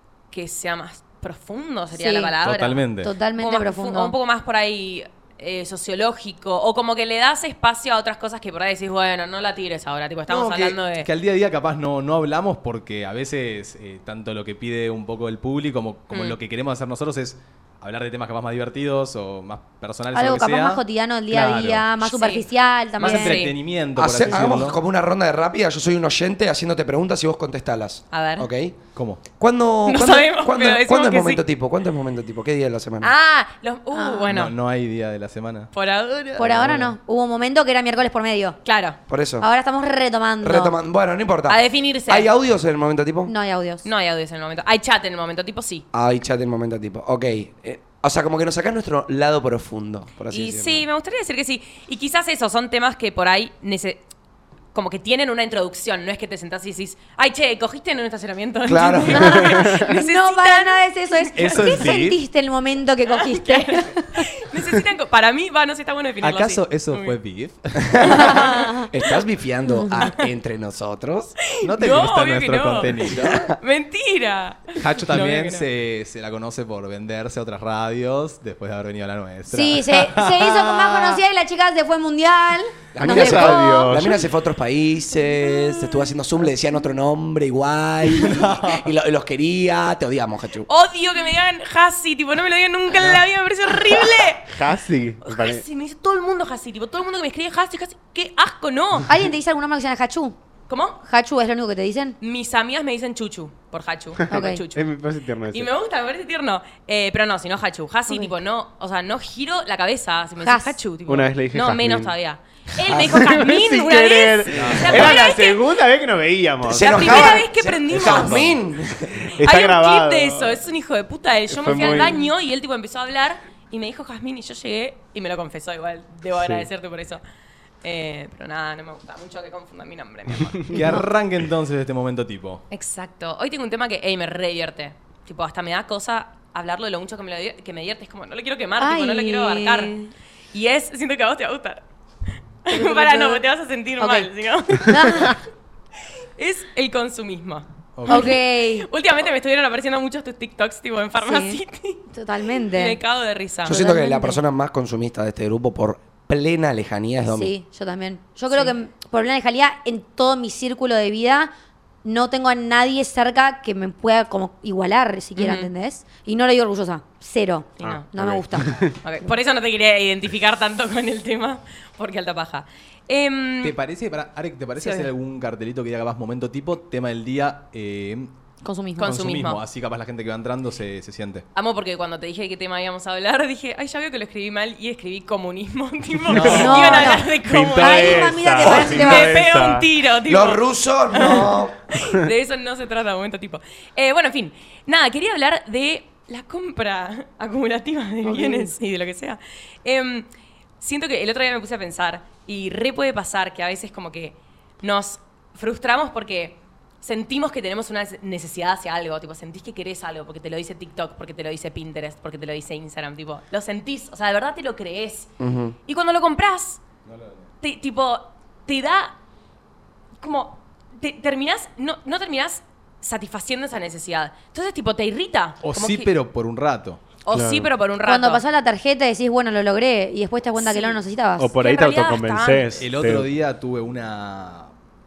que sea más profundo, sería Sí. la palabra. Totalmente. Como Totalmente más profundo. profundo, Un poco más por ahí eh, sociológico, o como que le das espacio a otras cosas que por ahí decís, bueno, no la tires ahora, tipo, estamos No, que- hablando de... Que al día a día capaz no, no hablamos porque a veces eh, tanto lo que pide un poco el público como, como Mm. lo que queremos hacer nosotros es hablar de temas capaz más divertidos o más personales. o Algo lo que capaz sea. más cotidiano el día a Claro. día, más Sí. superficial Más también. entre- entretenimiento, por Hace- así hagamos decirlo. como una ronda de rápida. Yo soy un oyente haciéndote preguntas y vos contestalas. A ver. ¿Ok? ¿Cómo? ¿Cuándo, No cuándo- sabemos, cuándo- pero decimos cuándo es que momento sí. tipo? ¿Cuándo es momento tipo? ¿Qué día de la semana? Ah, los. Uh, Ah. bueno. No, no hay día de la semana. Por ahora. Por ahora no. Hubo un momento que era miércoles por medio. Claro. Por eso. Ahora estamos retomando. Retomando. Bueno, no importa. A definirse. ¿Hay audios en el momento tipo? No hay audios. No hay audios en el momento. Hay chat en el momento, tipo sí. Hay chat en el momento tipo. Ok. Eh, o sea, como que nos sacás nuestro lado profundo, por así y decirlo. sí, me gustaría decir que sí. Y quizás esos son temas que por ahí nece- como que tienen una introducción. No es que te sentás y decís, ay, che, cogiste en un estacionamiento. Claro. necesitan, No, para nada es eso. Es, Eso ¿Qué sí. sentiste en el momento que cogiste? necesitan co- para mí, va, no sé, está bueno definirlo ¿Acaso así. eso Muy fue bien. beef? ¿Estás bifiando a entre nosotros? ¿No te No, gusta obvio que nuestro no. contenido? Mentira. Hacho No, obvio también que no. se, se la conoce por venderse a otras radios después de haber venido a la nuestra. Sí, se, se hizo con más conocida y la chica se fue mundial. La nos mina, se, dejó. adiós. la mina se fue a otros países, estuvo haciendo Zoom, le decían otro nombre igual, y, lo- y los quería, te odiamos, Hachu. Odio que me digan Hassi, tipo, no me lo digan nunca en la vida, me parece horrible. Casi. me pare- Hassi, me dice todo el mundo Hassi, tipo, todo el mundo que me escribe Hassi, Hassi, qué asco, no. ¿Alguien te dice algún nombre que se llama Hachu? ¿Cómo? Hachu es lo único que te dicen. Mis amigas me dicen Chuchu, por Hachu. por Chuchu. Es, me parece tierno ese. Y me gusta, me parece tierno. Eh, pero no, si no Hachu. Hasi, Ok. tipo, no, o sea, no giro la cabeza. Si me Has. decís Hachu, tipo. Una vez le dije No, Jazmín. menos todavía. Él me dijo Jazmín Sin una vez. querer. La Era primera la vez que- segunda vez que nos veíamos. Se La enojaba. primera vez que se- prendimos. ¡Jazmín! Está Hay grabado. un clip de eso, es un hijo de puta él. Yo me Fue fui al muy- baño y él tipo empezó a hablar y me dijo Jazmín y yo llegué y me lo confesó igual. Debo Sí. agradecerte por eso. Eh, pero nada, no me gusta mucho que confundan mi nombre, mi amor. Que arranque entonces este momento tipo. Exacto. Hoy tengo un tema que, ey, me re divierte. Tipo, hasta me da cosa hablarlo de lo mucho que me, lo di- que me divierte. Es como, no lo quiero quemar, tipo, no lo quiero Ay. abarcar. Y es, siento que a vos te va a gustar. Para, no, te vas a sentir Ok. mal. sino- es el consumismo. ok. Últimamente me estuvieron apareciendo muchos tus TikToks, tipo, en Pharmacity. Y Totalmente. me cago de risa. Yo siento que la Totalmente. persona más consumista de este grupo por plena lejanía es Domi. Sí, yo también. Yo creo que por una lejalía en todo mi círculo de vida no tengo a nadie cerca que me pueda como igualar siquiera, Ujú. ¿entendés? Y no lo digo orgullosa, cero. Y no. No Ah, ok. me gusta. Ok, Por eso no te quería identificar tanto con el tema, porque alta paja. Em, ¿Te parece, para, Arek, ¿te parece Sí, hacer obvio. algún cartelito que diga capaz momento tipo, tema del día, eh, Consumismo. Consumismo. Así capaz la gente que va entrando se, se siente. Amo porque cuando te dije de qué tema íbamos a hablar, dije, ay, ya veo que lo escribí mal y escribí comunismo. tipo, No. iban No, a hablar no. de Pintó comunismo. Ahí, esa, mamita, te parece que pintó va- Me pego esa. un tiro, tipo. ¡Los rusos no! De eso no se trata, momento tipo. Eh, bueno, en fin. Nada, quería hablar de la compra acumulativa de bienes y de lo que sea. Em, siento que el otro día me puse a pensar y re puede pasar que a veces como que nos frustramos porque sentimos que tenemos una necesidad hacia algo, tipo, sentís que querés algo porque te lo dice TikTok, porque te lo dice Pinterest, porque te lo dice Instagram, tipo, lo sentís, o sea, de verdad te lo crees. Ujú. Y cuando lo compras, te- tipo, te da como te, terminás, no, no terminás satisfaciendo esa necesidad. Entonces, tipo, te irrita. O Como sí, que- pero por un rato. O Claro. sí, pero por un rato. Cuando pasás la tarjeta decís, bueno, lo logré, y después te das cuenta Sí. que no lo necesitabas. O por que ahí en te realidad autoconvences. El otro Te- día tuve una